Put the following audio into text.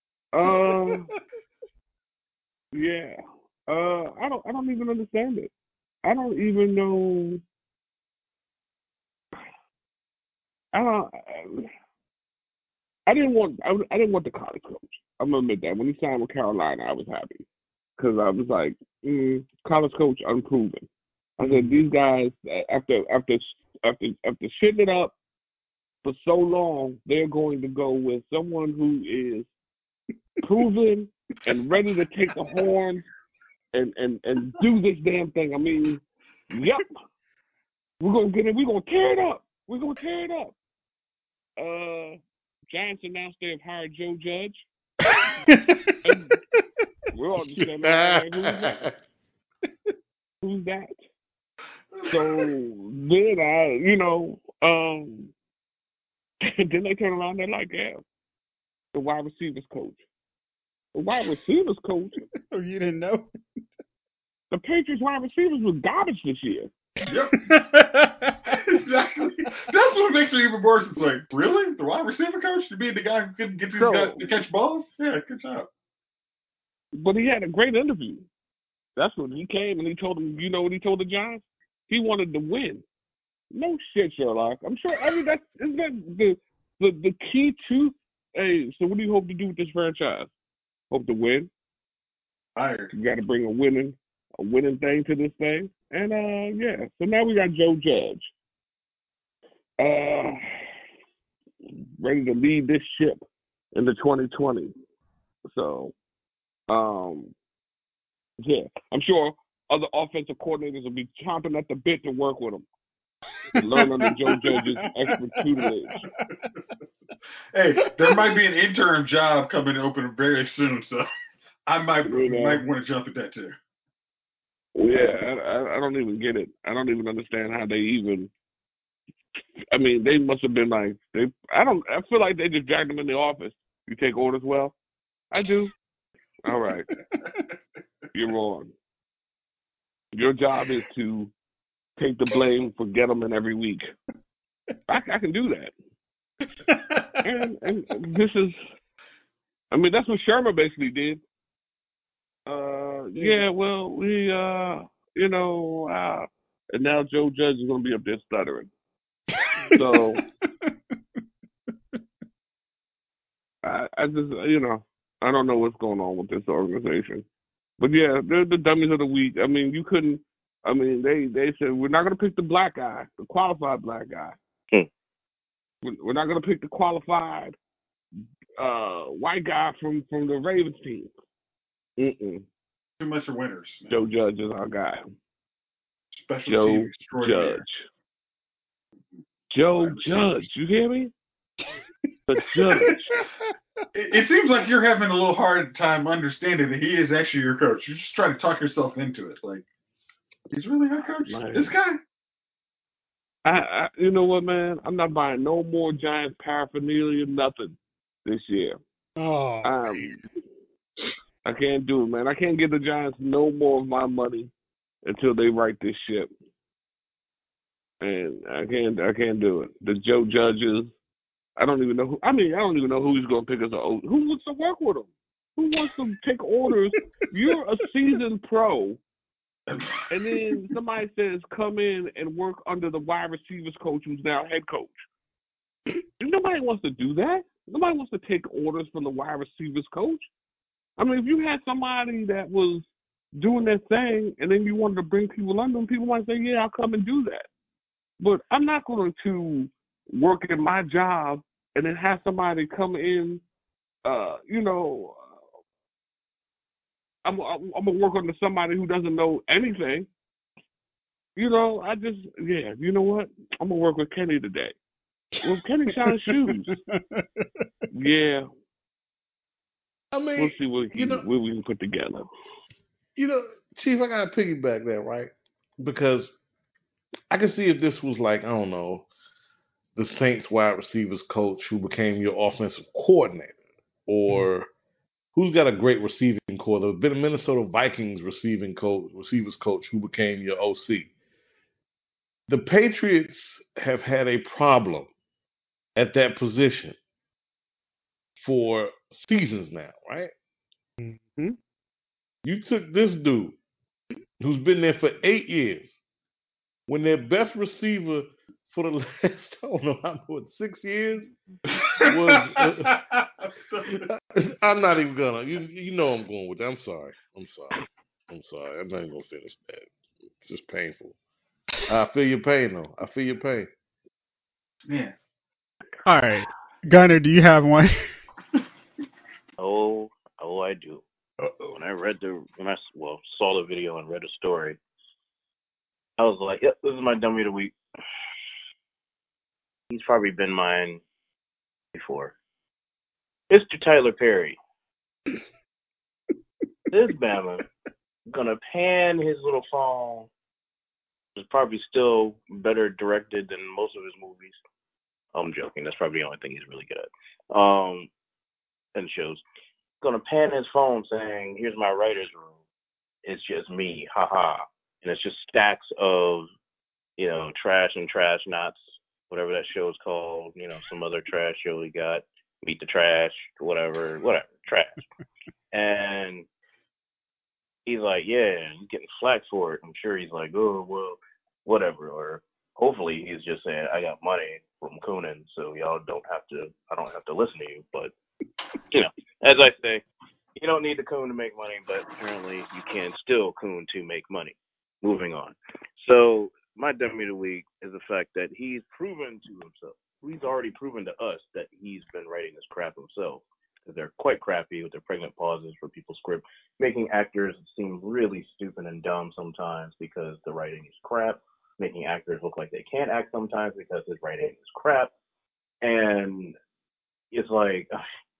Um. yeah. Uh. I don't. I don't even understand it. I don't even know. I don't. I didn't want. I, I didn't want the college coach. I'm gonna admit that. When he signed with Carolina, I was happy because I was like, mm, college coach unproven. I said these guys after after after after shitting it up for so long, they're going to go with someone who is proven and ready to take the horn and and and do this damn thing. I mean, yep, we're gonna get it. We're gonna tear it up. We're gonna tear it up. Uh, Giants announced they have hired Joe Judge. We're all just saying, "Man, who's that? Who's that? So then I, you know, um, then they turn around. and They're like, yeah, the wide receivers coach. The wide receivers coach. Oh, you didn't know? The Patriots wide receivers was garbage this year. Yep. exactly. That's what makes it even worse. It's like, really? The wide receiver coach to be the guy who couldn't get these So- guys to catch balls? Yeah, good job. But he had a great interview. That's when he came and he told him, you know what he told the Giants? He wanted to win. No shit, Sherlock. I'm sure I mean, that's isn't that the the the key to hey, so what do you hope to do with this franchise? Hope to win. You gotta bring a winning a winning thing to this thing. And uh yeah, so now we got Joe Judge. Uh ready to lead this ship into twenty twenty. So um yeah, I'm sure other offensive coordinators will be chomping at the bit to work with him. Learn under Joe Judge's expert tutelage. hey, there might be an interim job coming open very soon, so I might You know. might want to jump at that too. Yeah, I, I, don't even get it. I don't even understand how they even. I mean, they must have been like they. I don't. I feel like they just dragged them in the office. You take orders well. I do. All right, you're wrong. Your job is to take the blame for Gettleman every week. I, I can do that. and, and this is, I mean, that's what Sherman basically did. Uh, yeah, well, we, uh, you know, uh, and now Joe Judge is going to be up there stuttering. So I, I just, you know, I don't know what's going on with this organization. But yeah, they're the dummies of the week. I mean, you couldn't. I mean, they they said we're not going to pick the black guy, the qualified black guy. Hmm. We're we're not going to pick the qualified uh, white guy from from the Ravens team. Mm-mm. Too much of winners. man. Joe Judge is our guy. Special Joe team. Judge. Joe Judge. You hear me? The judge. It, it seems like you're having a little hard time understanding that he is actually your coach. You're just trying to talk yourself into it. Like, he's really our coach? Man. This guy? I, I, you know what, man? I'm not buying no more Giants paraphernalia, nothing this year. Oh, Um, I can't do it, man. I can't give the Giants no more of my money until they write this ship. And I can't, I can't do it. The Joe Judges, I don't even know who. I mean, I don't even know who's going to pick us a. Who wants to work with him? Who wants to take orders? You're a seasoned pro, and then somebody says come in and work under the wide receivers coach who's now head coach. Nobody wants to do that. Nobody wants to take orders from the wide receivers coach. I mean, if you had somebody that was doing that thing and then you wanted to bring people under them, people might say, Yeah, I'll come and do that. But I'm not going to work in my job and then have somebody come in, uh, you know, I'm, I'm, I'm gonna work under somebody who doesn't know anything. You know, I just yeah. You know what? I'm gonna work with Kenny today. Well, Kenny shines shoes. Yeah, I mean, we'll see what, you can, know- what we can put together. you know, Chief, I gotta piggyback that, right? Because I can see if this was like, I don't know, the Saints wide receivers coach who became your offensive coordinator, or who's got a great receiving core. There's been a Minnesota Vikings receiving coach, receivers coach who became your OC. The Patriots have had a problem at that position for seasons now, right? Mhm. You took this dude who's been there for eight years, when their best receiver for the last, I don't know, how what, six years was. uh, I'm not even gonna. You you know I'm going with that. I'm sorry. I'm sorry. I'm sorry. I'm not even gonna finish that. It's just painful. I feel your pain though. I feel your pain. Yeah. all right. Gunner, do you have one? Oh, oh, I do. Uh-oh. When I read the, when I well saw the video and read the story, I was like, "Yep, this is my dummy of the week." He's probably been mine before. Mr. Tyler Perry. this Bama gonna pan his little phone. Is probably still better directed than most of his movies. I'm joking. That's probably the only thing he's really good at. Um, and shows gonna pan his phone saying, "Here's my writer's room. It's just me, haha." And it's just stacks of, you know, trash and trash knots whatever that show is called, you know, some other trash show he got, Meet the Trash, whatever, whatever, trash. and he's like, yeah, he's getting flack for it. I'm sure he's like, oh, well, whatever. Or hopefully he's just saying, I got money from Coonan, so y'all don't have to, I don't have to listen to you. But, you know, as I say, you don't need the coon to make money, but apparently you can still coon to make money. Moving on. So my dummy of the week is the fact that he's proven to himself. He's already proven to us that he's been writing this crap himself. Because they're quite crappy with their pregnant pauses for people's script, making actors seem really stupid and dumb sometimes because the writing is crap, making actors look like they can't act sometimes because his writing is crap. And it's like,